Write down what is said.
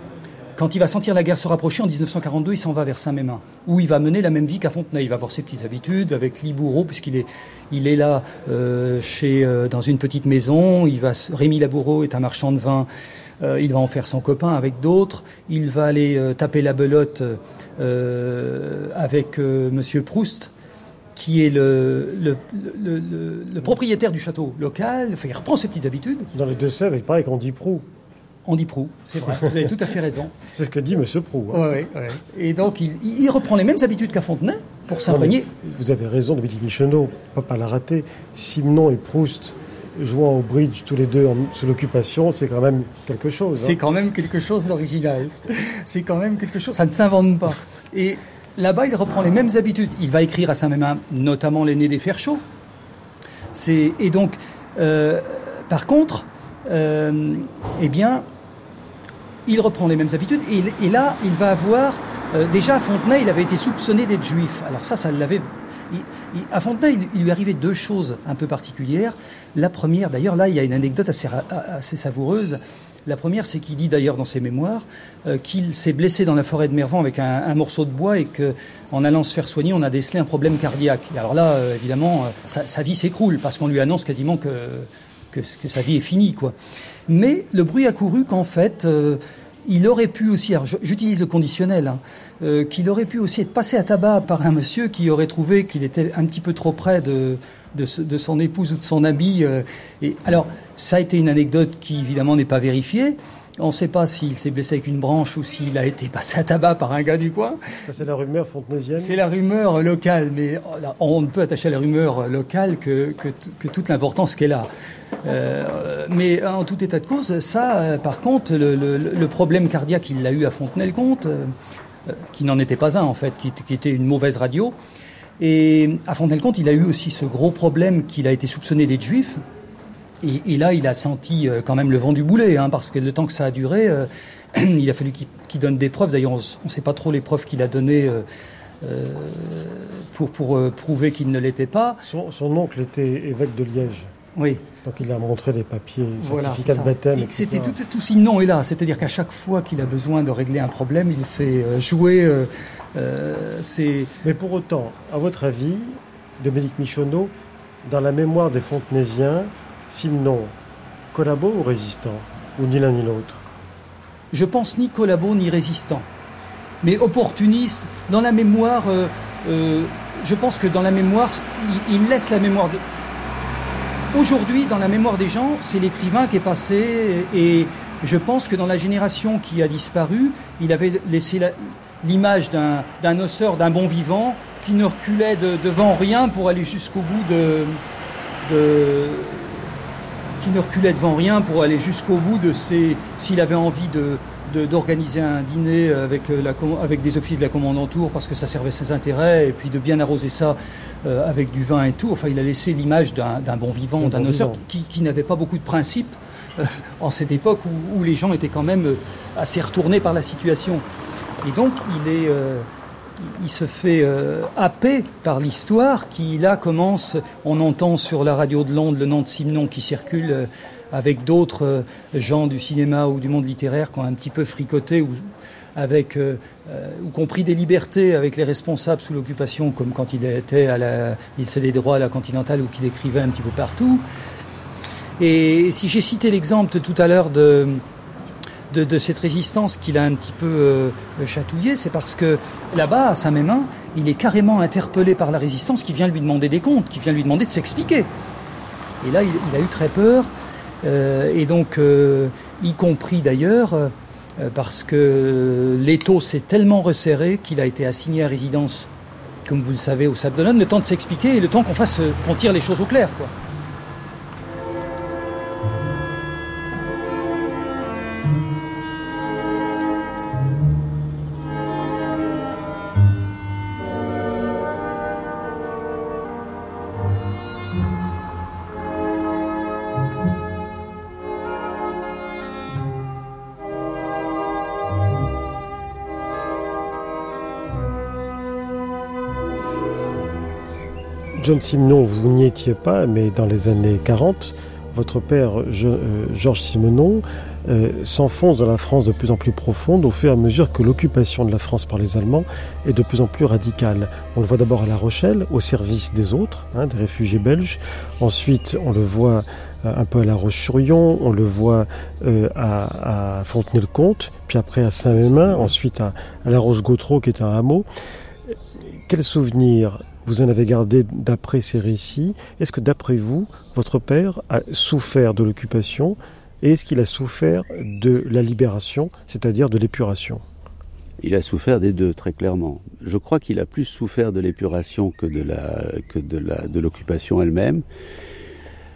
Quand il va sentir la guerre se rapprocher en 1942, il s'en va vers Saint-Mémin, où il va mener la même vie qu'à Fontenay. Il va avoir ses petites habitudes avec Libourreau, puisqu'il est, il est là euh, chez, euh, dans une petite maison. Il va, Rémi Laboureau est un marchand de vin. Euh, il va en faire son copain avec d'autres. Il va aller euh, taper la belote euh, avec Monsieur Proust, qui est le, le, le, le, propriétaire du château local. Enfin, il reprend ses petites habitudes. Dans les deux sèvres, il paraît qu'on dit Prou. On dit Prou, c'est vrai, vous avez tout à fait raison. C'est ce que dit M. Prou. Hein. Ouais, ouais. Et donc, il, il, reprend les mêmes habitudes qu'à Fontenay pour s'imprégner. Vous avez raison, David Michonneau, pas pas la rater. Simon et Proust jouant au bridge tous les deux en, sous l'occupation, c'est quand même quelque chose. Hein. C'est quand même quelque chose d'original. c'est quand même quelque chose, ça ne s'invente pas. Et là-bas, il reprend les mêmes habitudes. Il va écrire à Saint-Mémin, notamment l'aîné des fers chauds. Et donc, euh, par contre, euh, eh bien, il reprend les mêmes habitudes et, et là, il va avoir... Euh, déjà, à Fontenay, il avait été soupçonné d'être juif. Alors ça, ça l'avait à Fontenay, il, lui arrivait deux choses un peu particulières. La première, d'ailleurs, là, il y a une anecdote assez, savoureuse. La première, c'est qu'il dit d'ailleurs dans ses mémoires euh, qu'il s'est blessé dans la forêt de Mervan avec un, morceau de bois et qu'en allant se faire soigner, on a décelé un problème cardiaque. Et alors là, euh, évidemment, sa, vie s'écroule parce qu'on lui annonce quasiment que, que, sa vie est finie. Mais le bruit a couru qu'en fait, il aurait pu aussi, j'utilise le conditionnel, hein, euh, qu'il aurait pu aussi être passé à tabac par un monsieur qui aurait trouvé qu'il était un petit peu trop près de, de, son épouse ou de son ami. Euh, et, alors, ça a été une anecdote qui évidemment n'est pas vérifiée. On ne sait pas s'il s'est blessé avec une branche ou s'il a été passé à tabac par un gars du coin. Ça, c'est la rumeur fontenaisienne C'est la rumeur locale, mais oh on ne peut attacher à la rumeur locale que, que, toute l'importance qu'elle a. Euh, mais en tout état de cause, ça, euh, par contre, le, problème cardiaque, il l'a eu à Fontenay-le-Comte, euh, qui n'en était pas un en fait, qui, était une mauvaise radio. Et à Fontenay-le-Comte, il a eu aussi ce gros problème qu'il a été soupçonné d'être juif. Et, là, il a senti euh, quand même le vent du boulet, hein, parce que le temps que ça a duré, euh, il a fallu qu'il donne des preuves. D'ailleurs, on ne sait pas trop les preuves qu'il a données euh, pour prouver qu'il ne l'était pas. Son, oncle était évêque de Liège. Oui. Donc il a montré les papiers, certificat de baptême. C'était tout, tout signe est là. C'est-à-dire qu'à chaque fois qu'il a besoin de régler un problème, il fait jouer euh, Mais pour autant, à votre avis, Dominique Michonneau, dans la mémoire des Fontenaisiens, Simon, collabo ou résistant? Ou ni l'un ni l'autre? Je pense ni collabo ni résistant. Mais opportuniste, dans la mémoire, euh, euh, je pense que dans la mémoire, il, laisse la mémoire de... Aujourd'hui, dans la mémoire des gens, c'est l'écrivain qui est passé et je pense que dans la génération qui a disparu, il avait laissé l'image d'un osseur, d'un bon vivant qui ne reculait devant rien pour aller jusqu'au bout de, qui ne reculait devant rien pour aller jusqu'au bout de ses. S'il avait envie de, d'organiser un dîner avec, avec des officiers de la commandanture parce que ça servait ses intérêts et puis de bien arroser ça euh, avec du vin et tout. Enfin, il a laissé l'image d'un bon vivant, d'un osseur qui, qui n'avait pas beaucoup de principes euh, en cette époque où, où, les gens étaient quand même assez retournés par la situation. Et donc, il est il se fait euh, happer par l'histoire qui là commence, on entend sur la radio de Londres le nom de Simon qui circule euh, avec d'autres euh, gens du cinéma ou du monde littéraire qui ont un petit peu fricoté ou avec ou compris des libertés avec les responsables sous l'occupation comme quand il était à la il des droits à la Continentale ou qu'il écrivait un petit peu partout. Et si j'ai cité l'exemple tout à l'heure de de, cette résistance qu'il a un petit peu euh, chatouillé, c'est parce que là-bas, à Saint-Mémin, il est carrément interpellé par la résistance qui vient lui demander des comptes, qui vient lui demander de s'expliquer. Et là, il, a eu très peur, euh, et donc, euh, y compris d'ailleurs, parce que l'étau s'est tellement resserré qu'il a été assigné à résidence, comme vous le savez, au Sable le temps de s'expliquer et le temps qu'on fasse, qu'on tire les choses au clair, quoi. John Simenon, vous n'y étiez pas, mais dans les années 40, votre père, euh, Georges Simenon, euh, s'enfonce dans la France de plus en plus profonde au fur et à mesure que l'occupation de la France par les Allemands est de plus en plus radicale. On le voit d'abord à La Rochelle, au service des autres, hein, des réfugiés belges. Ensuite, on le voit euh, un peu à La Roche-sur-Yon, on le voit à, Fontenay-le-Comte, puis après à Saint-Mémin, ensuite à, à La Roche-Gautreau, qui est un hameau. Quel souvenir vous en avez gardé d'après ces récits. Est-ce que d'après vous, votre père a souffert de l'occupation et est-ce qu'il a souffert de la libération, c'est-à-dire de l'épuration? Il a souffert des deux, très clairement. Je crois qu'il a plus souffert de l'épuration que de l'occupation elle-même.